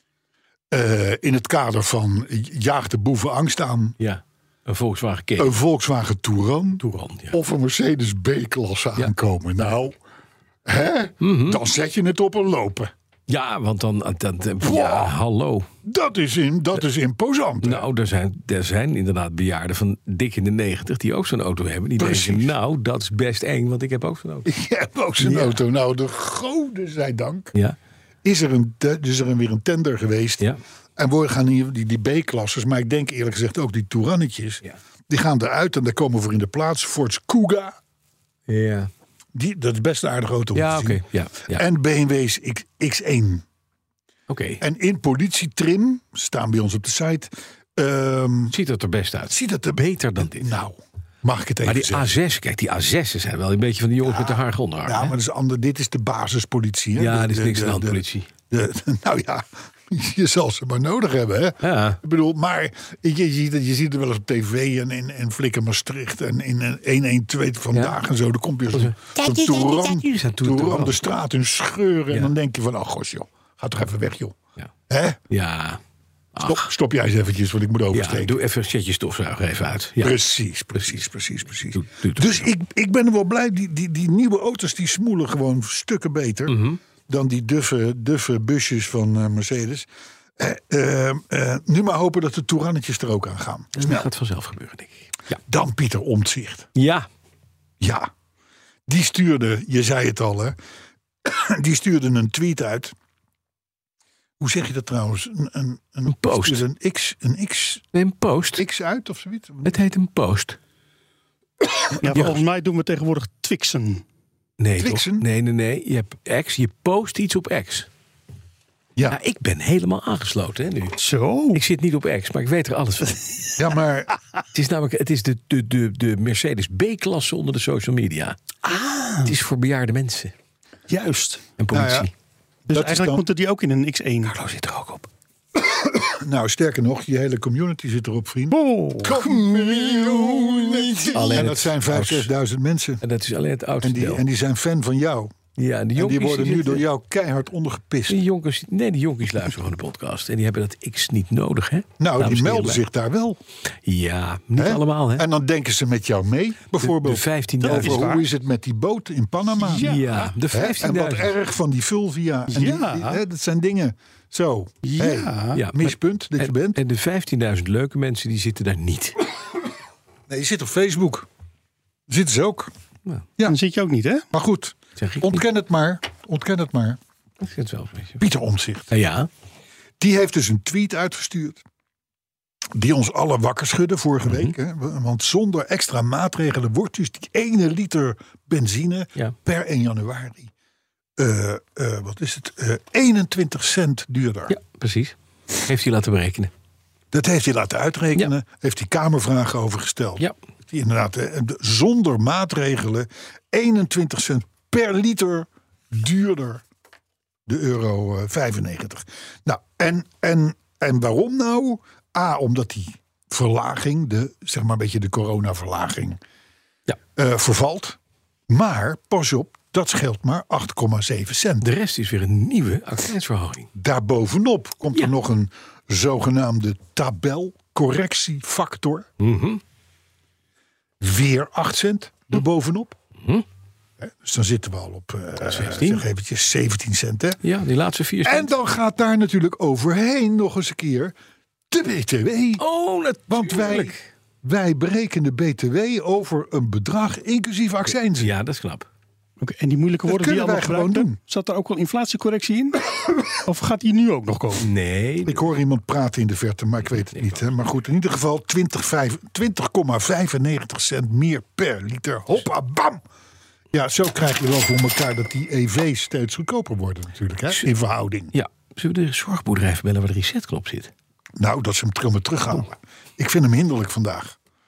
eh, in het kader van jaag de boeven angst aan, Ja. Een Volkswagen Kees. een Volkswagen Touran, Touran, ja. of een Mercedes B-klasse aankomen. Nou, hè? Mhm. dan zet je het op een lopen. Ja, want dan... eh, dan- dan- ja, hallo. Dat is, in, dat is imposant. hè? Nou, er zijn, er zijn inderdaad bejaarden van dik in de negentig... die ook zo'n auto hebben. Die Precies. denken, nou, dat is best eng, want ik heb ook zo'n auto. Je hebt ook zo'n auto. Nou, de goden zij dank. Ja, Is er, een, te- dus is er een, weer een tender geweest. ja. En we gaan hier die, die B-klassers, maar ik denk eerlijk gezegd ook die Tourannetjes. Ja. Die gaan eruit en daar komen voor in de plaats. Ford's Kuga. Ja, Die, dat is best een aardige auto om ja te oké. zien. Ja, ja. En BMW's X, X1. Oké. En in politietrim, staan bij ons op de site, ehm, Ziet het er best uit. ziet het er Beter dan dit. Nou, mag ik het even Maar die zeggen? A6, kijk, die A6'en zijn wel een beetje van die jongens met de haar onderarm. Ja, hè? maar dat is ander, dit is de basispolitie. Hè? Ja, De- dit is de- niks de- aan de hand, de- politie. de- nou ja, je zal ze maar nodig hebben. Hè? Ja. Ik bedoel, maar je, je, ziet het- je ziet het wel eens op tv en in, in Flikker Maastricht en in eh, een 112 vandaag en zo. Dan komt je zo'n zo'n toeran, hier staat Touran. toeran de straat in scheuren. oh. Ja. En dan denk je van, ach gosh joh, ga toch even weg joh. Ja. Hè? Ja. Stop, stop jij eens eventjes, want ik moet Ja, oversteken. doe even, zet je stofzuiger even uit. Ja. Precies, precies, precies, precies. Doe- doe het dus ik, ik ben er wel blij. Die, die, die nieuwe auto's die smoelen gewoon stukken beter Mhm. dan die duffe, duffe busjes van eh, Mercedes. Eh, eh, eh, nu maar hopen dat de Tourannetjes er ook aan gaan. Nou, Dat gaat vanzelf gebeuren, denk ik. Ja. Dan Pieter Omtzigt. Ja. Ja, die stuurde, je zei het al hè, die stuurde een tweet uit. Hoe zeg je dat trouwens? Een, een, een, post. stuurde Een X, een X, Nee, een post. X uit of zoiets? Het heet een post. Ja, volgens mij doen we tegenwoordig twixen. Nee, toch? Twixen? Nee, nee, nee. Je hebt X. Je post iets op X. Ja. Nou, ik ben helemaal aangesloten hè, nu. Zo. Ik zit niet op X, maar ik weet er alles van. Ja, maar het is namelijk het is de, de, de, de Mercedes B-klasse onder de social media. Ah. Het is voor bejaarde mensen Juist. en politie. Nou ja. Dus is eigenlijk dan- moeten die ook in een X1. Carlo zit er ook op. Nou, sterker nog, je hele community zit erop, vriend. Oh. Community. Alleen en dat zijn het huis. 5.000, 6.000 mensen. En dat is alleen het En oudste die, deel. en die zijn fan van jou. ja, En en die, die jonkies worden nu zitten- door jou keihard ondergepist. Die jonkies, nee, die jonkies luisteren gewoon de podcast. En die hebben dat X niet nodig, hè? Nou, Dames die en melden heren. zich daar wel. Ja, niet hè? allemaal, hè? En dan denken ze met jou mee, bijvoorbeeld. de 15.000 over is waar. hoe is het met die boot in Panama. ja, de Hè? En wat 15.000. erg van die Fulvia. En die- Ja. die- hè, dat zijn dingen. Zo, hey, Ja, mispunt dat je en, bent. en de 15.000 leuke mensen, die zitten daar niet. Nee, je zit op Facebook. Zitten ze ook. Dan zit je ook niet, hè? Maar goed, Zeg ik ontken het maar. Ontken het maar. niet. Ik vind het wel een beetje... Pieter Omtzigt. Nou ja, Die heeft dus een tweet uitgestuurd. Die ons alle wakker schudde vorige week. Hè? Want zonder extra maatregelen wordt dus die ene liter benzine Ja. per 1 januari. eh, eh, wat is het? eh, 21 cent duurder. ja, precies. Heeft hij laten berekenen. Dat heeft hij laten uitrekenen. Heeft hij Kamervragen over gesteld. Ja. Die inderdaad, hè, de- zonder maatregelen 21 cent per liter duurder de euro eh, 95. Nou, en, en, en waarom nou? A, omdat die verlaging, de, zeg maar een beetje de coronaverlaging, Ja. eh, vervalt. Maar pas op, dat scheelt maar 8,7 cent. De rest is weer een nieuwe accijnsverhoging. Daarbovenop komt Ja. er nog een zogenaamde tabelcorrectiefactor. Mhm. Weer 8 cent erbovenop. Mhm. Hè, Dus dan zitten we al op eh 16. zeg eventjes 17 cent. Hè? Ja, die laatste vier En cent. dan gaat daar natuurlijk overheen nog eens een keer de BTW. Oh, natuurlijk. Want wij, wij berekenen BTW over een bedrag inclusief accijns. Ja, dat is knap. Oké, en die moeilijke Dat woorden die je kunnen allemaal wij gebruikt gewoon hebt, zat er ook wel inflatiecorrectie in? of gaat die nu ook nog komen? Nee. Ik hoor iemand praten in de verte, maar ik weet het niet. Hè. Maar goed, in ieder geval 20 vijf- 20,95 cent meer per liter. Hoppa, bam! Ja, zo krijg je wel voor elkaar dat die EV's steeds goedkoper worden natuurlijk, hè, in verhouding. Ja. Zullen we de zorgbedrijf bellen waar de resetknop zit? Nou, dat ze hem kunnen terughalen. Ik vind hem hinderlijk vandaag.